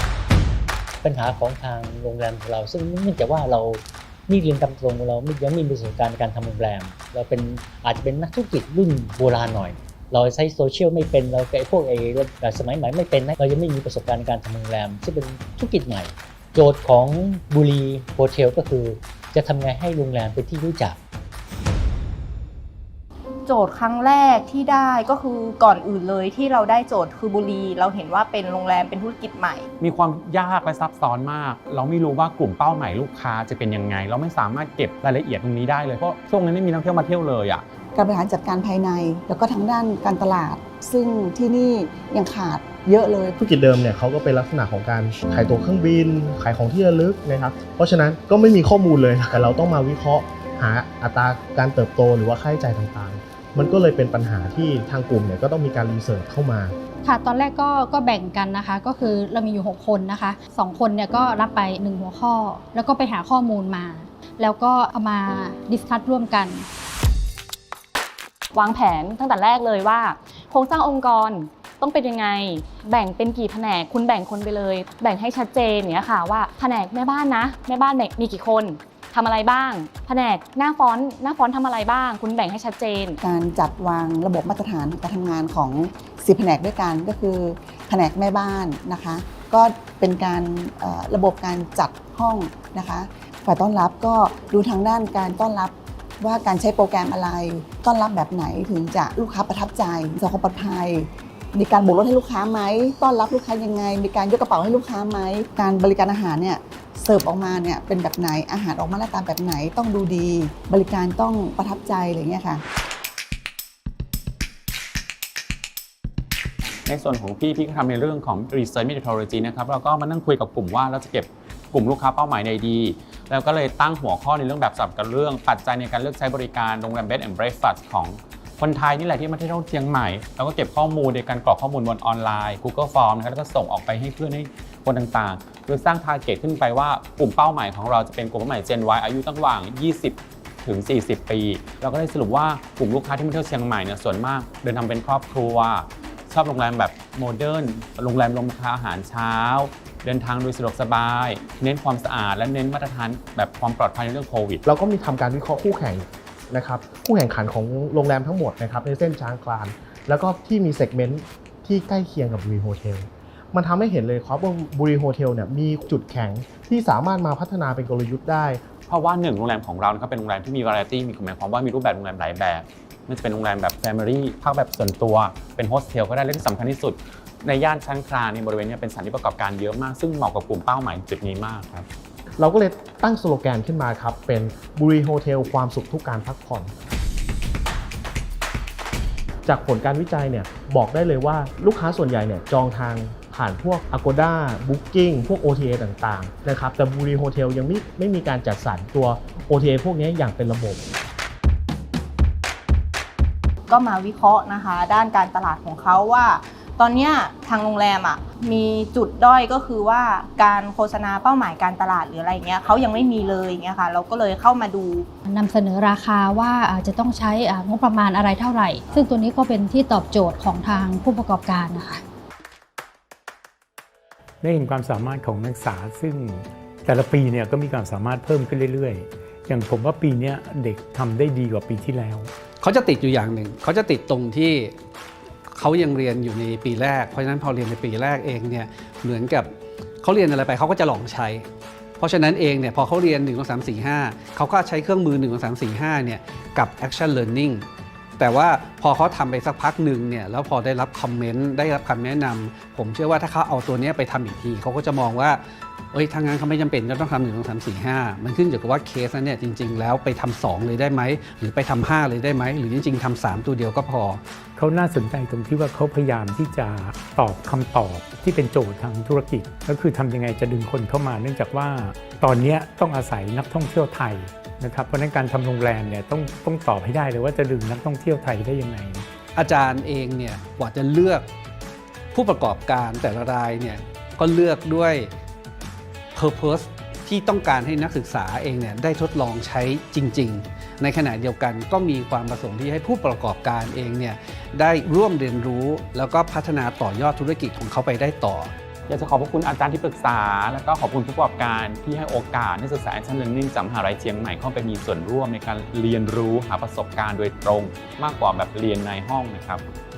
ปัญหาของทางโรงแรมของเรา ซึ่งเนื่องจากว่าเรานี่เรียนตามตรงเราไม่ยังไม่มีประสบการณ์ในการทำโรงแรม เราเป็นอาจจะเป็นนักธุรกิจรุ่นโบราณหน่อย เราใช้โซเชียลไม่เป็นเราไอ้พวกไอ้สมัยใหม่ไม่เป็นนะเรายังไม่มีประสบการณ์ในการทำโรงแรม ซึ่งเป็นธุรกิจใหม่ โจทย์ของบุรีโฮเทลก็คือ จะทำไงให้โรงแรมเป็นที่รู้จัก จทย์ครั้งแรกที่ได้ก็คือก่อนอื่นเลยที่เราได้โจทย์คือบุรี เราเห็นว่าเป็นโรงแรมเป็นธุรกิจใหม่ มีความยากและซับซ้อนมาก เราไม่รู้ว่ากลุ่มเป้าหมายลูกค้าจะเป็นยังไง เราไม่สามารถเก็บรายละเอียดตรงนี้ได้เลยเพราะช่วงนั้นไม่มีนักเที่ยวมาเที่ยวเลยอะการบริหารจัดการภายใน แล้วก็ทางด้านการตลาด ซึ่งที่นี่ยังขาดเยอะเลยธุรกิจเดิมเนี่ยเขาก็เป็นลักษณะของการขายตั๋วเครื่องบิน ขายของที่ระลึกนะครับเพราะฉะนั้นก็ไม่มีข้อมูลเลยแต่เราต้องมาวิเคราะห์หาอัตราการเติบโตหรือว่าค่าใช้จ่ายต่างๆ มันก็เลยเป็นปัญหาที่ทางกลุ่มเนี่ยก็ต้องมีการรีเสิร์ชเข้ามา ค่ะ ตอนแรกก็ก็แบ่งกันนะคะ ก็คือเรามีอยู่ 6 คนนะคะ 2 คนเนี่ยก็รับไป 1 หัวข้อ แล้วก็ไปหาข้อมูลมา แล้วก็เอามาดิสคัตร่วมกัน วางแผนตั้งแต่แรกเลยว่า โครงสร้างองค์กรต้องเป็นยังไง แบ่งเป็นกี่แผนก คุณแบ่งคนไปเลย แบ่งให้ชัดเจนอย่างเนี้ยค่ะว่าแผนกแม่บ้านนะ แม่บ้านมีกี่คน ทำอะไรบ้าง แผนกหน้าฟอนต์หน้าฟอนต์ทำอะไรบ้าง คุณแบ่งให้ชัดเจน การจัดวางระบบมาตรฐานการทำงานของสิแผนกด้วยกันก็คือแผนกแม่บ้านนะคะ ก็เป็นการระบบการจัดห้องนะคะฝ่ายต้อนรับก็ดูทางด้านการต้อนรับว่าการใช้โปรแกรมอะไร ต้อนรับแบบไหนถึงจะลูกค้าประทับใจสังคมปลอดภัยมีการโบกรถให้ลูกค้าไหมต้อนรับลูกค้ายังไง มีการยกกระเป๋าให้ลูกค้าไหมการบริการอาหารเนี่ย เสิร์ฟออกมาเนี่ยเป็นแบบไหนอาหารออกมาหน้าตาแบบไหนต้องดูดี บริการต้องประทับใจอะไรอย่างเงี้ยค่ะ ในส่วนของพี่พี่ก็ทำในเรื่องของ research methodology นะครับเราก็มานั่งคุยกับกลุ่มว่าเราจะเก็บกลุ่มลูกค้าเป้าหมายในดี แล้วก็เลยตั้งหัวข้อในเรื่องแบบสับกับเรื่องปัจจัยในการเลือกใช้บริการโรงแรม bed and breakfast ของคนไทยนี่แหละที่มาเที่ยวเชียงใหม่ แล้วก็เก็บข้อมูลในการกรอกข้อมูลบนออนไลน์ Google Form นะครับแล้วก็ส่งออกไปให้เพื่อนให้ คนต่างๆ โดยสร้าง target ขึ้นไปว่ากลุ่มเป้าหมายของเราจะเป็นกลุ่มเป้าหมาย Gen Y อายุตั้งระหว่าง 20 ถึง 40 ปี เราก็ได้สรุปว่ากลุ่มลูกค้าที่มาเที่ยวเชียงใหม่เนี่ยส่วนมาก เดินทางเป็นครอบครัว ชอบโรงแรมแบบโมเดิร์นโรงแรมรวมราคาอาหารเช้า เดินทางโดยสะดวกสบาย เน้นความสะอาดและเน้นมาตรฐานแบบความปลอดภัยในเรื่องโควิด เราก็มีทำการวิเคราะห์คู่แข่งนะครับคู่แข่งขันของโรงแรมทั้งหมดนะครับในเส้นช้างกลาน แล้วก็ที่มีเซกเมนต์ที่ใกล้เคียงกับบุรีโฮเทล มันทำให้เห็นเลยครับว่าบุรีโฮเทลเนี่ยมีจุดแข็งที่สามารถมาพัฒนาเป็นกลยุทธ์ได้ เพราะว่าหนึ่งโรงแรมของเรานะครับเป็นโรงแรมที่มีวาไรตี้มีหมายความว่ามีรูปแบบโรงแรมหลายแบบไม่ว่าจะเป็นโรงแรมแบบ Family พักแบบส่วนตัว เป็นโฮสเทลก็ได้และที่สำคัญที่สุด ในย่านชั้นคลาในบริเวณเนี้เป็นสถานที่ประกอบการเยอะมาก ซึ่งเหมาะกับกลุ่มเป้าหมายจุดนี้มากครับเราก็เลยตั้งสโลแกนขึ้นมาครับเป็นบุรีโฮเทลความสุขทุกการพักผ่อนจากผลการวิจัยเนี่ยบอกได้เลยว่าลูกค้าส่วนใหญ่เนี่ยจองทาง ผ่านพวก Agoda Booking พวก OTA ต่างๆนะครับแต่บุรีโฮเทลยังไม่ไม่มีการจัดสรรตัว OTA พวกนี้อย่างเป็นระบบ ก็มาวิเคราะห์นะคะ ด้านการตลาดของเขาว่า ตอนเนี้ยทางโรงแรมอะมีจุดด้อยก็คือว่าการโฆษณาเป้าหมายการตลาดหรืออะไรเงี้ยเขายังไม่มีเลยเงี้ยค่ะ เราก็เลยเข้ามาดู นำเสนอราคาว่าอ่าจะต้องใช้อ่างบประมาณอะไรเท่าไหร่ ซึ่งตัวนี้ก็เป็นที่ตอบโจทย์ของทางผู้ประกอบการนะคะ ได้เห็นความสามารถของนักศึกษา ซึ่งแต่ละปีเนี่ยก็มีความสามารถเพิ่มขึ้นเรื่อยๆ อย่างผมว่าปีนี้เด็กทำได้ดีกว่าปีที่แล้ว เขาจะติดอยู่อย่างหนึ่ง เขาจะติดตรงที่เขายังเรียนอยู่ในปีแรก เพราะฉะนั้นพอเรียนในปีแรกเองเนี่ยเหมือนกับเขาเรียนอะไรไปเขาก็จะลองใช้ เพราะฉะนั้นเองเนี่ยพอเขาเรียน1 2 3 4 5เขาก็ใช้เครื่องมือ 1 2 3 4 5เนี่ยกับ action learning แต่ว่าพอเขาทำไปสักพักหนึ่งเนี่ยแล้วพอได้รับคอมเมนต์ได้รับคำแนะนำผมเชื่อว่าถ้าเขาเอาตัวนี้ไปทำอีกทีเขาก็จะมองว่าเอ้ยทางงานเขาไม่จำเป็นจะต้องทำหนึ่งสองสามสี่ห้ามันขึ้นอยู่กับว่าเคสนั้นเนี่ยจริง ๆ แล้วไปทำสองเลยได้ไหม หรือไปทำห้าเลยได้ไหม หรือจริง ๆทำสามตัวเดียวก็พอ เขาน่าสนใจตรงที่ว่าเขาพยายามที่จะตอบคำตอบที่เป็นโจทย์ทางธุรกิจ ก็คือทำยังไงจะดึงคนเข้ามา เนื่องจากว่าตอนนี้ต้องอาศัยนักท่องเที่ยวไทย นะครับ เพราะนั้นการทำโรงแรมเนี่ยต้องต้องตอบให้ได้เลยว่าจะดึงนักท่องเที่ยวไทยได้ยังไง อาจารย์เองเนี่ยกว่าจะเลือกผู้ประกอบการแต่ละรายเนี่ยก็เลือกด้วย Purpose ที่ต้องการให้นักศึกษาเองเนี่ยได้ทดลองใช้จริง ๆ ในขณะเดียวกันก็มีความประสงค์ที่ให้ผู้ประกอบการเองเนี่ยได้ร่วมเรียนรู้ แล้วก็พัฒนาต่อยอดธุรกิจของเขาไปได้ต่อ อยากจะขอบพระคุณอาจารย์ที่ปรึกษา แล้วก็ขอบคุณผู้ประกอบการที่ให้โอกาสนักศึกษา Action Learning จากมหาลัยเชียงใหม่เข้าไปมีส่วนร่วมในการเรียนรู้หาประสบการณ์โดยตรง มากกว่าแบบเรียนในห้องนะครับ